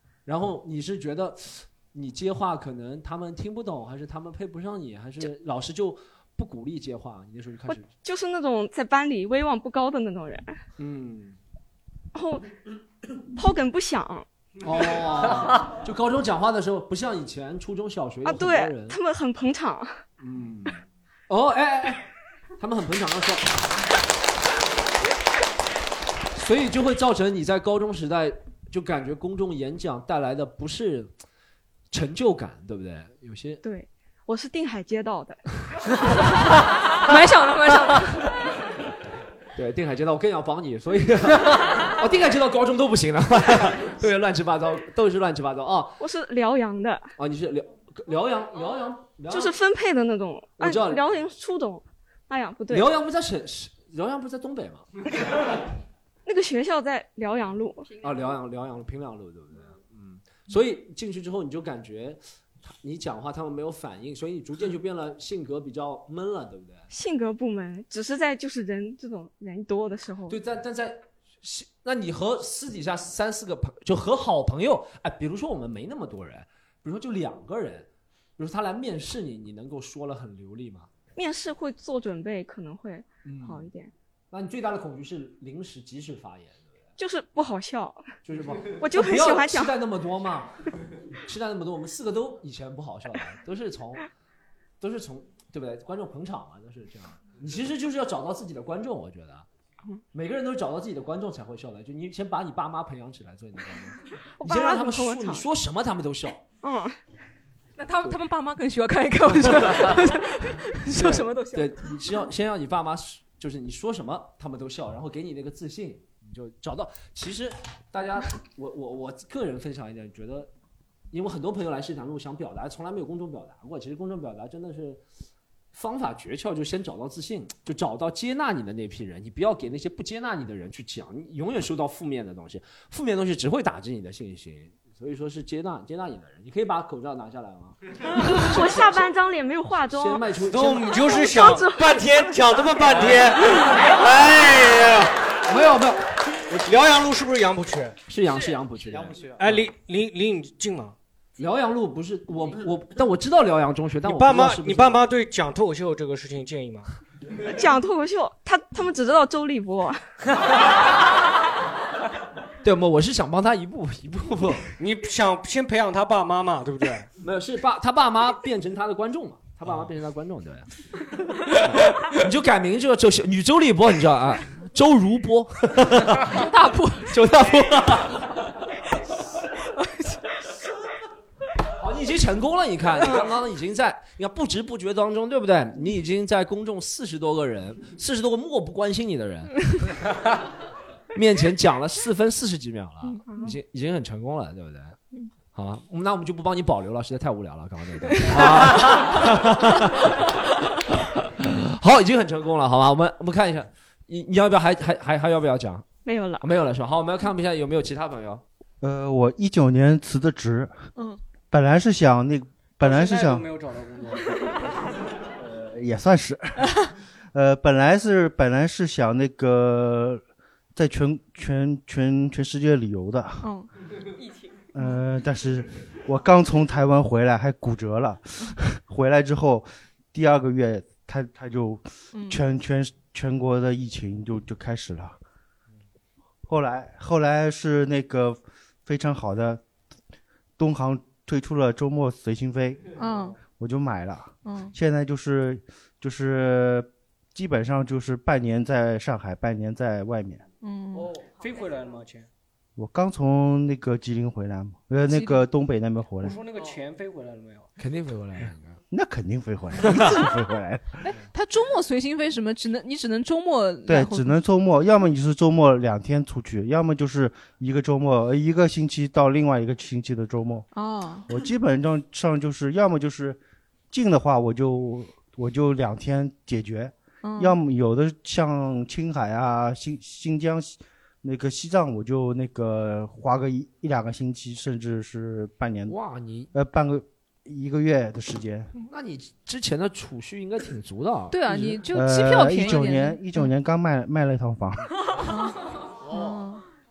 然后你是觉得你接话可能他们听不懂，还是他们配不上你，还是老师就不鼓励接话？你那时候就开始就是那种在班里威望不高的那种人，嗯然 后抛梗不响哦，就高中讲话的时候不像以前初中小学有啊，很多对人他们很捧场，嗯，哦，哎哎哎，他们很捧场要说，所以就会造成你在高中时代就感觉公众演讲带来的不是成就感，对不对？有些对我是定海街道 的，蛮想的，蛮想的。 对定海街道，我更要帮你，所以 哦，定海街道高中都不行了， 都是乱七八糟，都是乱七八糟啊我是辽阳的，啊！你是辽辽阳辽阳，辽阳就是分配的那种，我知道哎辽宁初中，哎呀不对，辽阳不在省，是辽阳不在东北吗？那个学校在辽阳路，啊，辽阳辽阳平凉路，对不对？嗯，所以进去之后你就感觉他你讲话他们没有反应，所以你逐渐就变了性格比较闷了，对不对？性格不门，只是在就是人这种人多的时候，对，但但在那你和私底下三四个朋就和好朋友，哎，比如说我们没那么多人，比如说就两个人，比如说他来面试你，你能够说了很流利吗？面试会做准备，可能会嗯好一点，那你最大的恐惧是临时即时发言，就是不好笑，就是 不我就很不要喜欢讲期待那么多嘛， 期待那么多，我们四个都以前不好笑的，都是从都是从对不对？观众捧场嘛，都是这样。你其实就是要找到自己的观众，我觉得每个人都是找到自己的观众才会笑的。就你先把你爸妈培养起来做你的观众， 我你爸先妈让他们很捧说我你场说什么他们都笑。嗯，那他们他们爸妈更需要看一看，我觉 得说什么都行。对，你先要先让你爸妈，就是你说什么他们都笑，然后给你那个自信，你就找到。其实大家，我我我个人分享一点，觉得，因为很多朋友来市场路想表达，从来没有公众表达过。其实公众表达真的是方法诀窍就先找到自信，就找到接纳你的那批人，你不要给那些不接纳你的人去讲，你永远收到负面的东西，负面的东西只会打击你的信心。所以说是接纳接纳你的人，你可以把口罩拿下来 吗？ 我下半张脸没有化妆，先迈出，你就是想半天讲这么半天，哎呀，没有没有，辽阳路是不是杨浦区？是杨是杨浦区的，杨浦区哎，离离离你近吗？辽阳路不是我我，但我知道辽阳中学，但你我爸不知道妈是不你是爸妈对讲脱口秀这个事情建议吗？讲脱口秀，他他们只知道周立 波，对我我是想帮他一步一步步， 你想先培养他爸妈嘛，对不 对？没有是爸他爸妈变成他的观众嘛，他爸妈变成他观众对。你就改名这个周女周立波，你知道啊？周如波，周大波，周大波。 好，你已经成功了，你看，你刚刚已经在，你看不知不觉当中，对不对？你已经在公众四十多个人，四十多个漠不关心你的人面前讲了四分四十几秒了，已经已经很成功了，对不对？好啊，那我们就不帮你保留了，实在太无聊了，刚刚那个。啊 好，已经很成功了，好吧？我们我们看一下，你你要不要还还还还要不要讲？没有了， 没有了是吧？好，我们要看一下有没有其他朋友。呃，我一九年辞的职，嗯，本来是想那个，本来是现在都想没有找到工作， 也算是， 呃，本来是本来是想那个在全全全全世界旅游的，嗯， 呃，但是我刚从台湾回来还骨折了， 回来之后第二个月他他就嗯全、全全国的疫情就就开始了，后来后来是那个非常好的东航推出了周末随心飞，嗯，我就买了，嗯现在就是就是基本上就是半年在上海，半年在外面。嗯，哦，飞回来了吗？钱？我刚从那个吉林回来嘛，呃，吉那林个东北那边回我来，说那个钱飞回来了没有？肯定飞回来，那肯定飞回来，一定飞回 来。哎他周末随心飞什么，只能你只能周末来对，回只能周末，要么你是周末两天出去，要么就是一个周末，呃一个星期到另外一个星期的周末。哦，我基本上上就是，要么就是近的话，我就我就两天解决；嗯要么有的像青海啊、新新疆、西那个西藏，我就那个花个一一两个星期，甚至是半年。哇你呃半个一个月的时间。那你之前的储蓄应该挺足的啊。对啊你就呃，机票便宜一九点嗯年一九年刚卖卖了一套房。 哦，